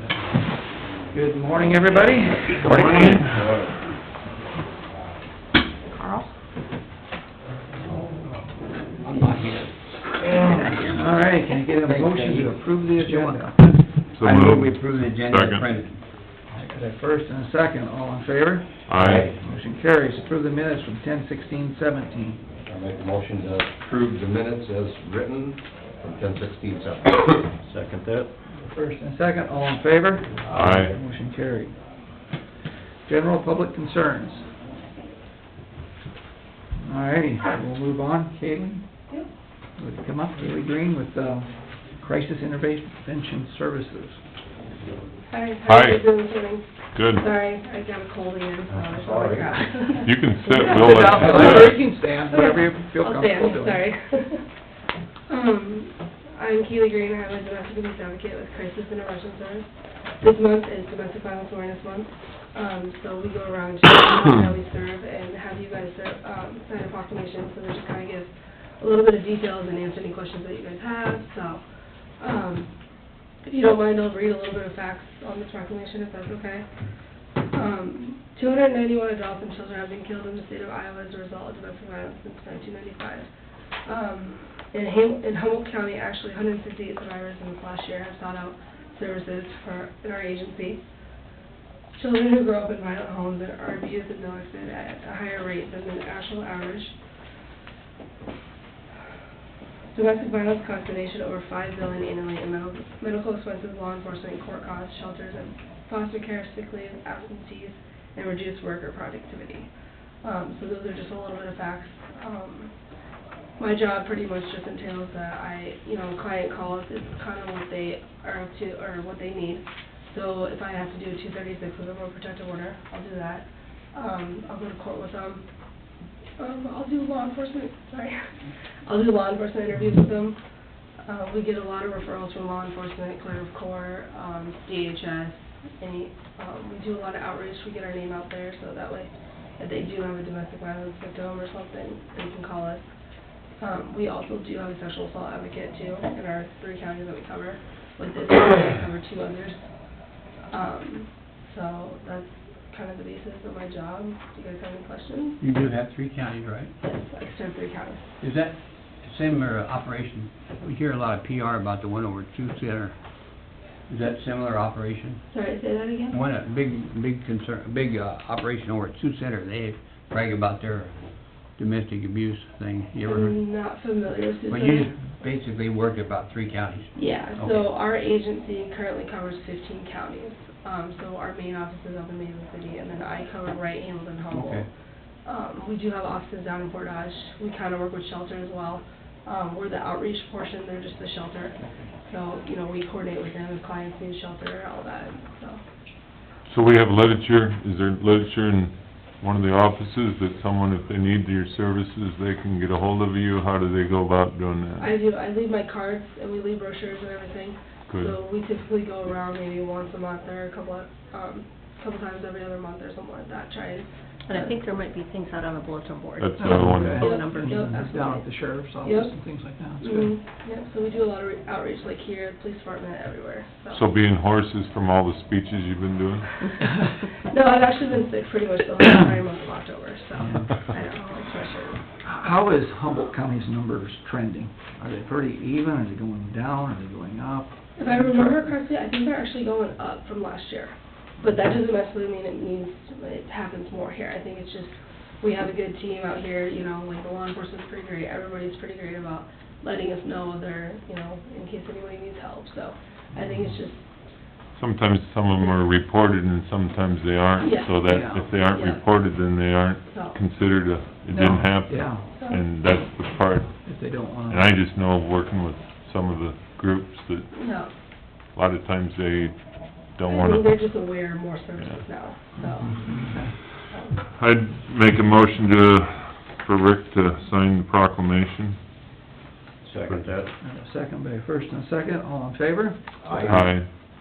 Good morning, everybody. Carl? I'm not here. All right, can I get a motion to approve the agenda? So I move we moved. approve the agenda as Second. printed. I got a first and a second, all in favor? Aye. Motion carries, approve the minutes from ten sixteen seventeen. I make a motion to approve the minutes as written from ten sixteen seven. Second that. First and second, all in favor? Aye. Motion carried. General public concerns. All righty, we'll move on. Caitlin? Would you come up, Kaylee Green with uh, Crisis Intervention Services. Hi, how are Hi. you doing today? Good. Sorry, I got a cold again, so I Sorry. apologize. You can sit, Bill. Sit down, That's- or you can stand, Okay. whatever you feel I'll comfortable stand, doing. Sorry. Um, I'm Keely Green, I'm a domestic abuse advocate with Crisis Intervention Service. This month is Domestic Violence Awareness Month, um, so we go around to how we serve and have you guys, ser- um, sign a proclamation, so they just kinda give a little bit of details and answer any questions that you guys have, so, um, if you don't mind, I'll read a little bit of facts on this proclamation, if that's okay. Um, 291 adults and children have been killed in the state of Iowa as a result of domestic violence since 1995. Um, in Ham- in Humboldt County, actually, 158 survivors in this last year have sought out services for, in our agency. Children who grow up in violent homes and are abused and neglected at a higher rate than the national average. Domestic violence costs the nation over five billion annually in medical- medical expenses, law enforcement, court costs, shelters, and foster care, sick leave, absentees, and reduced worker productivity. Um, so those are just a little bit of facts. Um, my job pretty much just entails that I, you know, client calls, it's kind of what they are up to, or what they need. So if I have to do a two thirty-six with a more protective order, I'll do that. Um, I'll go to court with them. Um, I'll do law enforcement, sorry. I'll do law enforcement interviews with them. Uh, we get a lot of referrals from law enforcement, clear of court, um, DHS, any, um, we do a lot of outreach, we get our name out there, so that way, if they do have a domestic violence victim or something, they can call us. Um, we also do have a sexual assault advocate too, in our three counties that we cover, with this, we cover two others. Um, so that's kind of the basis of my job. Do you guys have any questions? You do have three counties, right? Yes, I serve three counties. Is that similar uh, operation? We hear a lot of PR about the one over two center. Is that similar operation? Sorry, say that again? One, a big, big concern, big, uh, operation over at two center, they brag about their domestic abuse thing. You ever heard? I'm not familiar with But you Susan. just basically work about three counties. Yeah, Okay. so our agency currently covers fifteen counties. Um, so our main office is up in Mason City, and then I cover Wright, Hamilton, Humboldt. Okay. Um, we do have offices down in Portage. We kind of work with shelter as well. Um, we're the outreach portion, they're just the shelter. So, you know, we coordinate with them if clients need shelter, all that, so. So we have literature, is there literature in one of the offices that someone, if they need your services, they can get a hold of you? How do they go about doing I that? do, I leave my cards and we leave brochures and everything. Good. So we typically go around maybe once a month or a couple of, um, couple times every other month or something like that, try and. And I think there might be things out on the bulletin board. That's what I wanted. Yep, Phone number. yep, Down at absolutely. the sheriff's office Yep. and things like that, that's good. Mhm, Yep, so we do a lot of re- outreach, like here, police department, everywhere, so. So being horses from all the speeches you've been doing? No, I've actually been sick pretty much the whole entire month of October, so, I don't know, it's pressure. How is Humboldt County's numbers trending? Are they pretty even, are they going down, are they going up? If I remember correctly, I think they're actually going up from last year. But that doesn't necessarily mean it means it happens more here. I think it's just, we have a good team out here, you know, like the law enforcement's pretty great. Everybody's pretty great about letting us know they're, you know, in case anybody needs help. So I think it's just, Sometimes some of them are reported and sometimes they aren't, Yeah. so that if they aren't Yeah. reported, then they aren't so. considered a, it didn't happen. Yeah, so- And that's the part, if they don't wanna. and I just know working with some of the groups that No. a lot of times they don't I think wanna they're just aware more services now, so. I'd make a motion to, for Rick to sign the proclamation. Second that. And a Second by first and a second, all in favor? Aye. Aye.